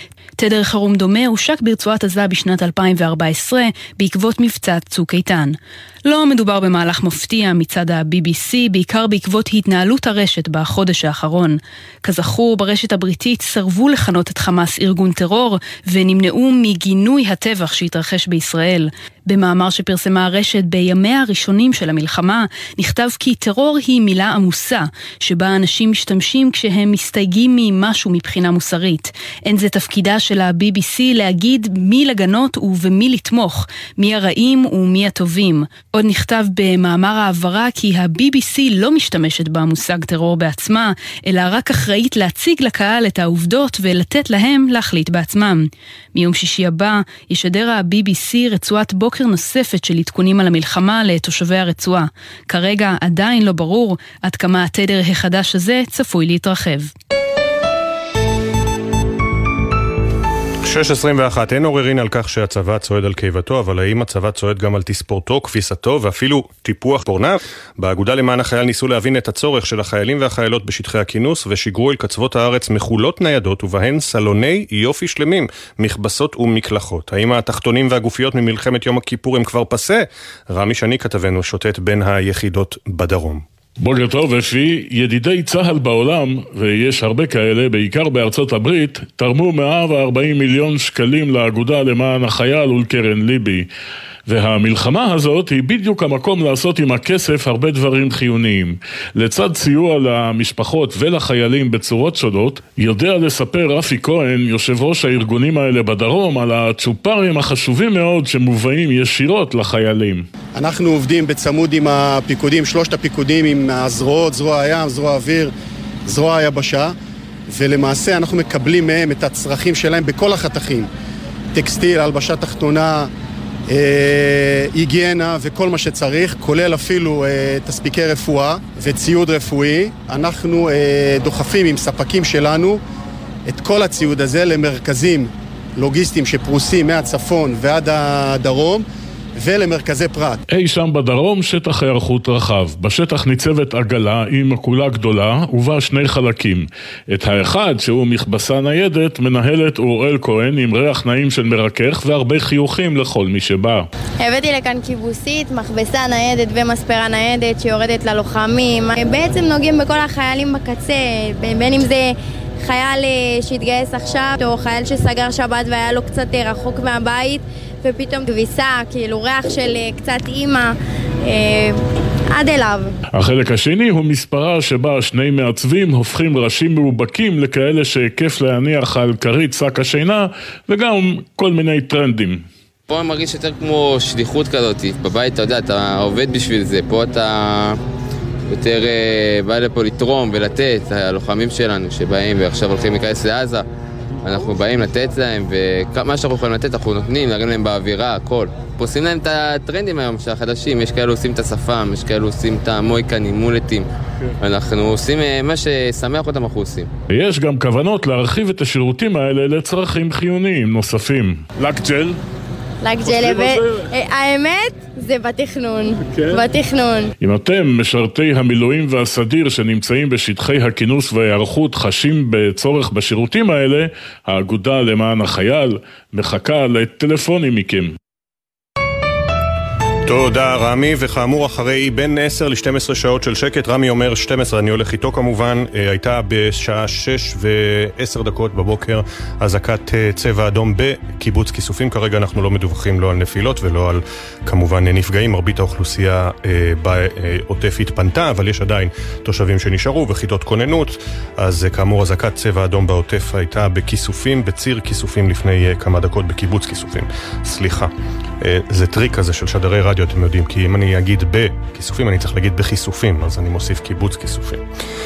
תדר חירום דומה הושק ברצועת עזה בשנת 2014 בעקבות מבצע צוק איתן. לא מדובר במהלך מפתיע מצד ה-BBC, בעיקר בעקבות התנהלות הרשת בחודש האחרון. כזכור, ברשת הבריטית סרבו לכנות את חמאס ארגון טרור, ונמנעו מגינוי הטבח שהתרחש בישראל. במאמר שפרסמה הרשת בימיה הראשונים של המלחמה, נכתב כי טרור היא מילה עמוסה, שבה אנשים משתמשים כשהם מסתייגים ממשהו מבחינה מוסרית. אין זה תפקידה של ה-BBC להגיד מי לגנות ובמי לתמוך, מי הרעים ומי הטובים. עוד נכתב במאמר העברה כי ה-BBC לא משתמשת במושג טרור בעצמה, אלא רק אחראית להציג לקהל את העובדות ולתת להם להחליט בעצמם. מיום שישי הבא ישדר ה-BBC רצועת בוקר נוספת של עדכונים על המלחמה לתושבי הרצועה. כרגע עדיין לא ברור עד כמה התדר החדש הזה צפוי להתרחב. 6.21 אין עוררין על כך שהצבא צועד על קיבתו, אבל האם הצבא צועד גם על תספורתו, כפיסתו ואפילו טיפוח פורניו? באגודה למען החייל ניסו להבין את הצורך של החיילים והחיילות בשטחי הכינוס, ושיגרו אל קצוות הארץ מחולות ניידות ובהן סלוני יופי שלמים, מכבסות ומקלחות. האם התחתונים והגופיות ממלחמת יום הכיפור הם כבר פסה? רמי שני כתבנו שוטט בין היחידות בדרום. בוקר טוב אפי, ידידי צה"ל בעולם, ויש הרבה כאלה, בעיקר בארצות הברית, תרמו 140 מיליון שקלים לאגודה למען החייל ולקרן ליבי. והמלחמה הזאת היא בדיוק המקום לעשות עם הכסף הרבה דברים חיוניים. לצד סיוע למשפחות ולחיילים בצורות שונות, יודע לספר רפי כהן, יושב ראש הארגונים האלה בדרום, על הצ'ופרים החשובים מאוד שמובאים ישירות לחיילים. אנחנו עובדים בצמוד עם הפיקודים, שלושת הפיקודים, עם הזרועות, זרוע הים, זרוע האוויר, זרוע היבשה, ולמעשה אנחנו מקבלים מהם את הצרכים שלהם בכל החתכים. טקסטיל, הלבשה תחתונה, היגיינה וכל מה שצריך, כולל אפילו אה, תספיקי רפואה וציוד רפואי. אנחנו אה, דוחפים עם ספקים שלנו את כל הציוד הזה למרכזים לוגיסטיים שפרוסים מהצפון ועד הדרום. ולמרכזי פרט. אי שם בדרום שטח היערכות רחב. בשטח ניצבת עגלה עם מקולה גדולה ובה שני חלקים. את האחד, שהוא מכבסה ניידת, מנהלת אוראל כהן עם ריח נעים של מרכך והרבה חיוכים לכל מי שבא. הבאתי לכאן כיבוסית, מכבסה ניידת ומספרה ניידת שיורדת ללוחמים. בעצם נוגעים בכל החיילים בקצה, בין אם זה... חייל אה, שהתגייס עכשיו, או חייל שסגר שבת והיה לו קצת אה, רחוק מהבית ופתאום כביסה, כאילו ריח של אה, קצת אימא. אה, עד אליו. החלק השני הוא מספרה שבה שני מעצבים הופכים ראשים מאובקים לכאלה שכיף להניח על כרית שק השינה וגם כל מיני טרנדים. פה אני מרגיש יותר כמו שליחות כזאת, בבית אתה יודע, אתה עובד בשביל זה, פה אתה יותר אה, בא לפה לתרום ולתת, הלוחמים שלנו שבאים ועכשיו הולכים להיכנס לעזה אנחנו באים לתת להם, ומה שאנחנו יכולים לתת אנחנו נותנים, להרים להם באווירה, הכל. עושים להם את הטרנדים היום של החדשים, יש כאלו עושים את השפם, יש כאלו עושים את המויקנים, מולטים. כן. אנחנו עושים אה, מה ששמח אותם אנחנו עושים. יש גם כוונות להרחיב את השירותים האלה לצרכים חיוניים נוספים. לקג'ל לג'לה, והאמת, זה בתכנון, כן? בתכנון. אם אתם, משרתי המילואים והסדיר שנמצאים בשטחי הכינוס וההיערכות, חשים בצורך בשירותים האלה, האגודה למען החייל מחכה לטלפונים מכם. תודה רמי, וכאמור אחרי בין 10 ל-12 שעות של שקט, רמי אומר 12, אני הולך איתו כמובן, אה, הייתה בשעה 6 ו-10 דקות בבוקר אזעקת אה, צבע אדום בקיבוץ כיסופים, כרגע אנחנו לא מדווחים לא על נפילות ולא על כמובן נפגעים, מרבית האוכלוסייה אה, בעוטף התפנתה, אבל יש עדיין תושבים שנשארו וכיתות כוננות, אז כאמור אזעקת צבע אדום בעוטף הייתה בכיסופים, בציר כיסופים לפני כמה דקות בקיבוץ כיסופים, סליחה. זה טריק כזה של שדרי רדיו, אתם יודעים, כי אם אני אגיד בכיסופים, אני צריך להגיד בכיסופים, אז אני מוסיף קיבוץ כיסופים.